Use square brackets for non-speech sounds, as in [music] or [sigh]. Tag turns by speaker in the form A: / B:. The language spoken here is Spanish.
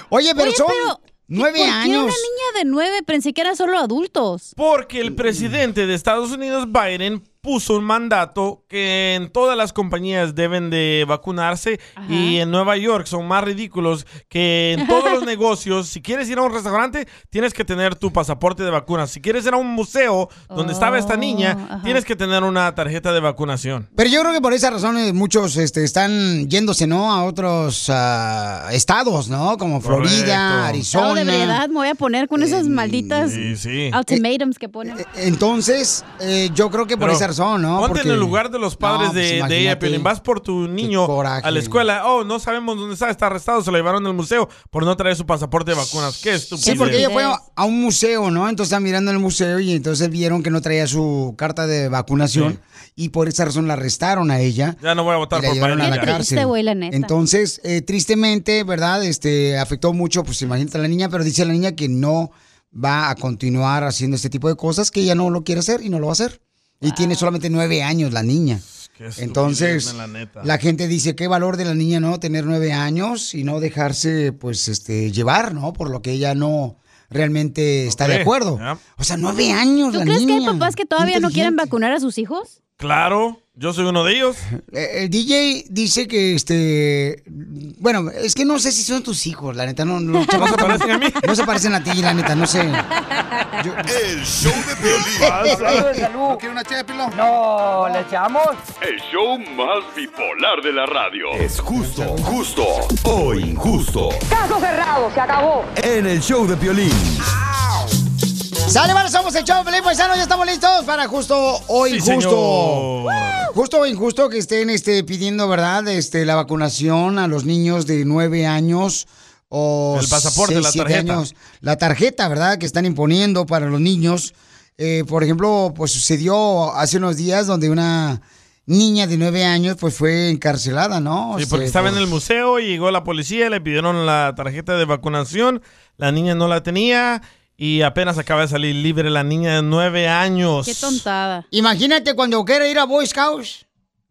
A: Oye,
B: Oye, ¿y ¿por qué una niña de nueve? Pensé que era solo adultos.
C: Porque el presidente de Estados Unidos, Biden, puso un mandato que en todas las compañías deben de vacunarse y en Nueva York son más ridículos que en
A: [laughs]
C: todos los negocios. Si quieres ir a un restaurante, tienes que tener tu pasaporte de vacuna. Si quieres ir a un museo donde estaba esta niña,
A: Oh,
C: tienes que tener una tarjeta de vacunación.
A: Pero yo creo que por esa razón eh, muchos este, están yéndose, ¿no? A otros ah, estados, ¿no? Como Florida,
B: No, de verdad,
A: Arizona.
B: me voy a poner con esas malditas
C: sí.
B: ultimatums que
A: Eh,
B: ponen.
A: Entonces, eh, yo creo que por
C: Pero
A: esa razón, ¿no?
C: Ponte
A: Porque-
C: en el lugar de los padres
A: No, pues,
C: de, de ella,
A: imagínate.
C: Piolín. Vas por tu niño a la escuela. Oh, no sabemos dónde está, está arrestado, se lo llevaron al museo por no traer su pasaporte de vacunas. Qué estúpido.
A: Sí, porque ella fue a- a un museo, ¿no? Entonces estaban mirando en el museo y entonces vieron que no traía su carta de vacunación y por esa razón la arrestaron a ella.
C: Ya no voy a votar
A: y la
C: por
A: llevaron a
C: Biden.
A: la
C: ya.
A: cárcel. Entonces, eh, tristemente, ¿verdad? Este afectó mucho, pues imagínate a la niña, pero dice la niña que no va a continuar haciendo este tipo de cosas, que ella no lo quiere hacer y no lo va a hacer. Y tiene solamente nueve años la niña.
C: Qué estupidez,
A: Entonces,
C: la
A: la,
C: neta.
A: gente dice qué valor de la niña, ¿no? Tener nueve años y no dejarse, pues, este, llevar, ¿no? Por lo que ella no realmente está de
C: cree,
A: acuerdo.
C: ya.
A: O sea, nueve años
B: ¿Tú
A: la
B: crees
A: niña.
B: que hay papás que todavía no quieren vacunar a sus hijos?
C: Claro, yo soy uno de ellos.
A: Eh, El DJ dice que, este, bueno, es que no sé si son tus hijos, la neta, no, [laughs] no, se parecen a mí. No se parecen a ti, la neta, no sé.
D: El show de
A: [laughs]
E: Salud,
D: Piolín.
E: salud. No, ¿le echamos?
F: El show más bipolar de la radio.
D: Es justo, justo o injusto.
E: Caso cerrado, se acabó.
D: En el show de Piolín.
A: Sale, vale, somos el show, Felipe Paisano, ya estamos listos para justo o
D: Sí,
A: injusto.
D: señor.
A: justo o injusto que estén este, pidiendo, ¿verdad? Este, la vacunación a los niños de 9 años o
C: El pasaporte,
A: seis,
C: la
A: siete
C: tarjeta.
A: años. La tarjeta, ¿verdad? Que están imponiendo para los niños. Eh, por ejemplo, pues sucedió hace unos días donde una niña de 9 años pues fue encarcelada, ¿no?
C: Sí,
A: Este,
C: porque estaba
A: por-
C: en el museo y llegó la policía, le pidieron la tarjeta de vacunación, la niña no la tenía y apenas acaba de salir libre la niña de nueve años.
B: Qué tontada.
A: pues Imagínate cuando quiera ir a Boy Scouts.